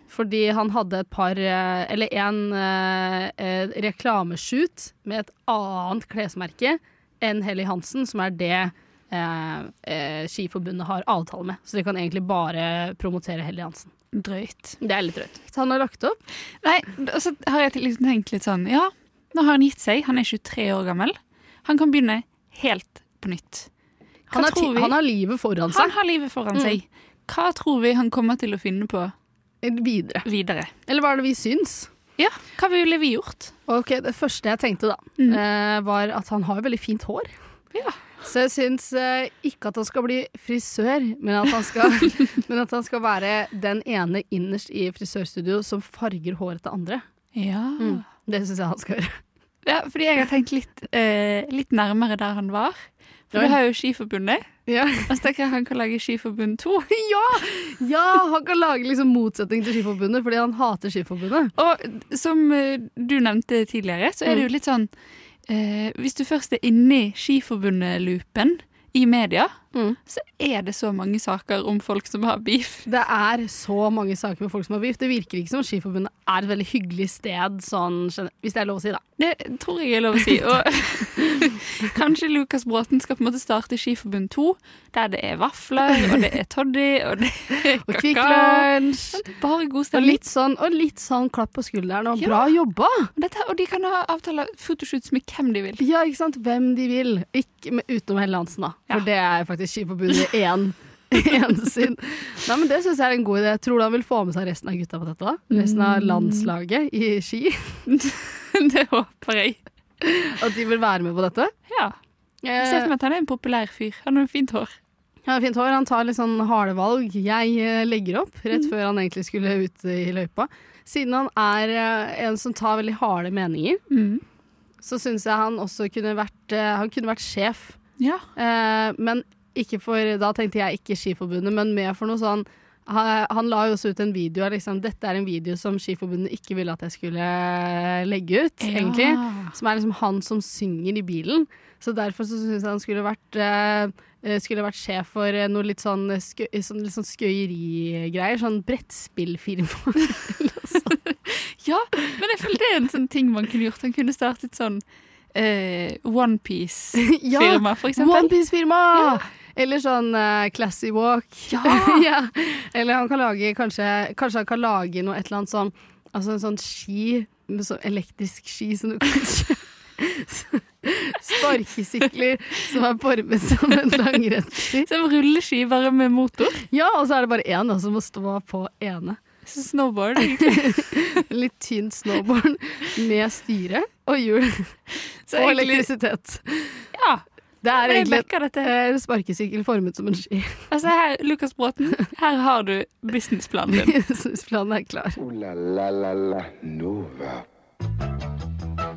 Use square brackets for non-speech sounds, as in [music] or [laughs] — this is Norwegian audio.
Fordi han hadde et par, eh, eller en eh, eh, reklameshoot med et annet klesmerke enn Helly Hansen, som er det eh, eh, Skiforbundet har avtale med. Så de kan egentlig bare promotere Helly Hansen. drøyt. Det er litt drøyt. Så han har lagt opp. Nei, og så har jeg liksom tenkt litt sånn Ja, nå har han gitt seg. Han er 23 år gammel. Han kan begynne helt på nytt. Hva Han, har ti- tror vi? han har livet foran Han Mm. seg har livet foran seg. Hva tror vi han kommer til å finne på videre. videre? Eller hva er det vi syns? Ja, hva ville vi gjort? Ok, Det første jeg tenkte, da, Mm. eh, var at han har jo veldig fint hår. Ja. Så jeg syns eh, ikke at han skal bli frisør, men at, han skal, men at han skal være den ene innerst i frisørstudio som farger håret til andre. Ja. Mm. Det syns jeg han skal gjøre. ja fordi jeg har tenkt litt, eh, litt nærmere der han var. For Oi. du har jo Skiforbundet. Ja, Og så tenker jeg han kan lage Skiforbund 2. Han kan lage liksom motsetning til Skiforbundet, fordi han hater Skiforbundet. Og som eh, du nevnte tidligere, så Mm. er det jo litt sånn eh, Hvis du først er inni Skiforbundet-loopen i media, Mm. så er det så mange saker om folk som har beef. Det er så mange saker med folk som har beef. Det virker ikke som Skiforbundet er et veldig hyggelig sted, sånn, gen- hvis det er lov å si, da. Det tror jeg er lov å [laughs] si. Og [laughs] kanskje Lukas Bråten skal på en måte starte Skiforbund 2, der det er vafler, og det er toddy, og det er [laughs] Og Kvikk kakao. Lunsj. Bare god Og stemning. litt sånn, og litt sånn klapp på skulderen og Ja. bra jobba. Dette, og de kan ha avtaler fotoshoots med hvem de vil. [laughs] Ja, ikke sant? Hvem de vil. Ikke, men utenom Helle Hansen, da. For Ja. det er faktisk Skiforbundet én. [laughs] én sin. Nei, men Det syns jeg er en god idé. Tror du han vil få med seg resten av gutta på dette? da? Resten av landslaget i ski? [laughs] Det håper jeg. At de vil være med på dette? Ja. Jeg ser for meg at han er en populær fyr. Han har fint hår. Eh, Han har fint hår, han tar litt sånn harde valg. Jeg eh, legger opp rett før han egentlig skulle ut i løypa. Siden han er eh, en som tar veldig harde meninger, Mm. så syns jeg han også kunne vært, eh, han kunne vært sjef. Ja. Eh, men ikke for Da tenkte jeg ikke Skiforbundet, men mer for noe sånn Han, han la jo også ut en video av liksom Dette er en video som Skiforbundet ikke ville at jeg skulle legge ut, egentlig. Som er liksom han som synger i bilen. Så derfor så syns jeg han skulle vært eh, skulle vært sjef for eh, noe litt sånn, skø, sånn, litt sånn skøyerigreier. Sånn brettspillfirma. [laughs] Ja, men jeg føler det er en sånn ting man kunne gjort. Han kunne startet sånn eh, [laughs] OnePiece-firma, for eksempel. Onepiece-firma! Eller sånn eh, Classy Walk. Ja! [laughs] ja. Eller han kan lage kanskje, kanskje han kan lage noe et eller annet sånn Altså en sånn ski, med sånn elektrisk ski som du kan kjø- [laughs] Sparkesykler som er formet som en langrennsski. Som rulleski, bare med motor. Ja, og så er det bare én da, som må stå på ene. Så Snowboard. En litt tynn snowboard med styre og hjul Så og egentlig, elektrisitet. [laughs] ja, Det er men jeg egentlig backer dette. eh, en sparkesykkel formet som en ski. [laughs] Altså her, Lukas Bråten, her har du businessplanen din. [laughs] Businessplanen er klar. Ooh la la la la Nova.